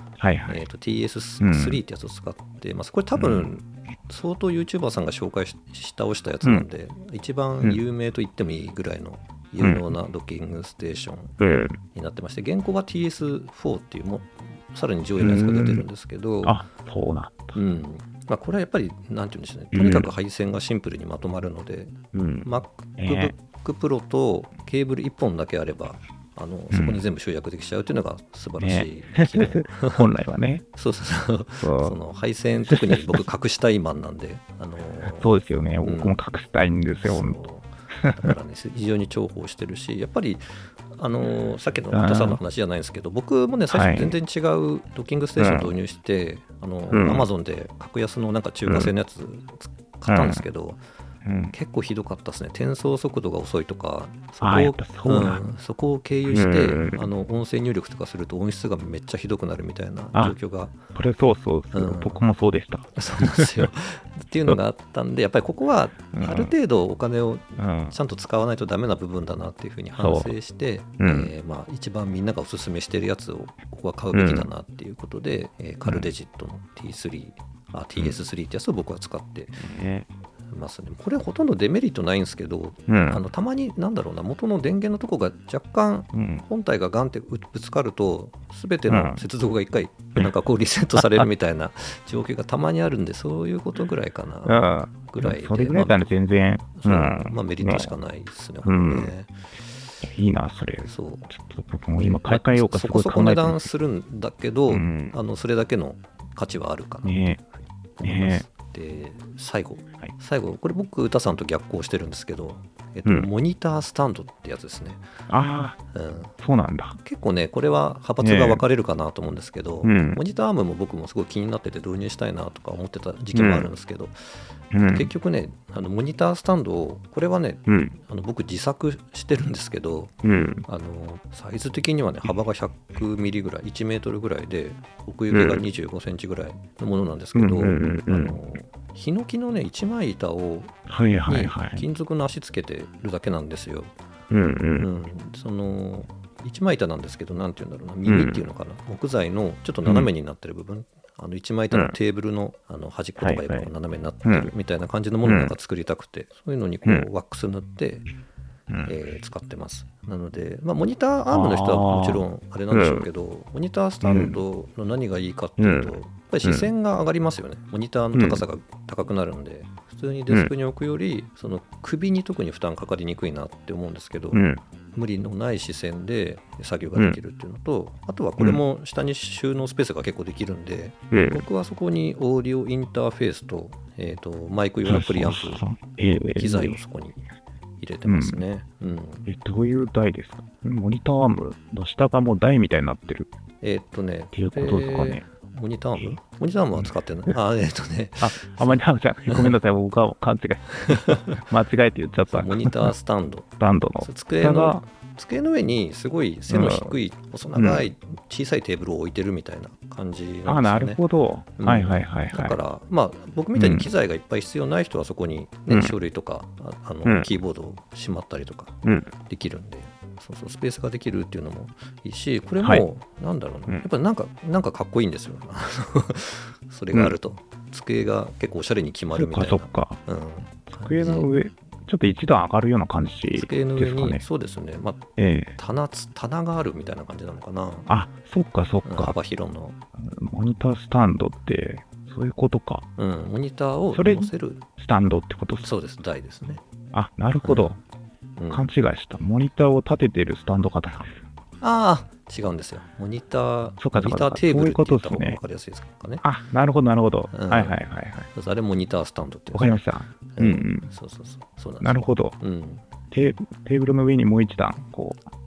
はいはい。えー、と TS3 ってやつを使ってます、これ多分相当 YouTuber さんが紹介しし倒したやつなんで、一番有名と言ってもいいぐらいの有能なドッキングステーションうん。になってまして現行は TS4 っていうもさらに上位のやつが出てるんですけど、あ、そうな。うんまあ、これはやっぱりなんて言うんでしょうねとにかく配線がシンプルにまとまるので、うん。 MacBook Pro とケーブル1本だけあればあのそこに全部集約できちゃうというのが素晴らしい機能、本来はね。 そうそうそうそそうの配線特に僕隠したいマンなんであのそうですよね。ん僕も隠したいんですよ、そほうんとだからね非常に重宝してるしやっぱりあのーさっきの太田さんの話じゃないんですけど、僕もね、最初、全然違うドッキングステーション導入して、あのうんアマゾンで格安のなんか中華製のやつ買ったんですけど、うん結構ひどかったですね、転送速度が遅いとか、そあーやっこぱそうなんうんそこを経由して、うんあの音声入力とかすると音質がめっちゃひどくなるみたいなあ状況が、 これそうそうそう、うん僕もそうでした。そうなんですよ。っていうのがあったんで、やっぱりここはある程度お金をうんちゃんと使わないとダメな部分だなっていうふうに反省して、そううんえーまあ、一番みんながおすすめしてるやつをここは買うべきだなっていうことで、えーカルデジットの T3 あ TS3 ってやつを僕は使ってねますねこれほとんどデメリットないんですけどうんあのたまになんだろうな元の電源のとこが若干うん本体がガンってぶぶつかると全てうんの接続が一回なんかこうリセットされるみたいな 状況がたまにあるんでそういうことぐらいかなあぐらいでそれぐらいなら全然、そううんまあメリットしかないですね、う本ん当にねいいな、それ。そうちょっと僕も今買い替えようか、すそごこいそ考こ値えて段まするんだけど、うんあのそれだけの価値はあるかなと思いねます、で最後、はい最後これ僕歌さんと逆行してるんですけど、えっとうんモニタースタンドってやつですね、あうん、あ、そうなんだ。結構ねこれは派閥が分かれるかなと思うんですけど、うんモニターアームも僕もすごい気になってて導入したいなとか思ってた時期もあるんですけど、うん。結局ねあのモニタースタンドをこれはねうん。あの僕自作してるんですけど、うん。あのサイズ的にはね幅が100ミリぐらい1メートルぐらいで奥行きがうん25センチぐらいのものなんですけど、うんうんうんうんあのヒノキのね一枚板をはいはいにはい。金属の足つけてるだけなんですよ、うんうう。んん、その一枚板なんですけど何て言うんだろうな耳っていうのかな、木材のちょっと斜めになってる部分、あの一枚板のテーブルのあの端っことか横はいがはい斜めになってるみたいな感じのものをなんか作りたくて、そういうのにこうんうワックス塗って、うんえー使ってます。なので、まあ、モニターアームの人はもちろんあれなんでしょうけど、モニタースタンドの何がいいかっていうと、うんやっぱり視線が上がりますよね、モニターの高さが高くなるので、普通にデスクに置くより、その首に特に負担かかりにくいなって思うんですけど、うん。無理のない視線で作業ができるっていうのと、あとはこれも下に収納スペースが結構できるんで、うん。僕はそこにオーディオインターフェースと,、えー、とマイク用のプリアンそうプそうそうええええ機材をそこに入れてますね。うんえ、どういう台ですかモニターアームの下がもう台みたいになってるっえーっとね、ていうことですかね。えーモニターアームモニターアームは使ってない。あー、えーっとね、あ、あまりなんか、ごめんなさい、僕は勘 違い。間違えて言っちゃった。モニタースタンド。スタンドのそう。机下のが、机の上にすごい背の低い、細長い、小さいテーブルを置いてるみたいな感じなんですよね。あ、なるほど。うんはいはいはいはだいか。ら、まあ、僕みたいに機材がいっぱい必要ない人は、そこに、ねうん書類とかああの、うんキーボードをしまったりとかうんできるんで、そうそうスペースができるっていうのもいいし、これも、はいなんだろうな、うんやっぱなんかなんかかっこいいんですよ、 それがあると、机が結構おしゃれに決まそるっみたいかな。そっか。うん机の上、ちょっと一段上がるような感じですか机の上に、ね。そうですね、まあ、ええ棚つ棚があるみたいな感じなのかな、あ、そっかそっうんか。幅広の、モニタースタンドって、そういうことか。うん、モニターをそれ載せる、スタンドってことっすそうです、台ですね。あ、なるほど。うん勘違いした。モニターを立ててるスタンド型。ああ、違うんですよ。モニター、そうかそうかモニターテーブルって言った方そういうことですねが分かりやすいですかね。あ、なるほど、なるほど。うんはいはいはいはい。あれモニタースタンドって言わうかんりでますした。ようんううんん。そうそうそう。そうなんですなるよほど。うん。テテーブルの上にもう一段、こ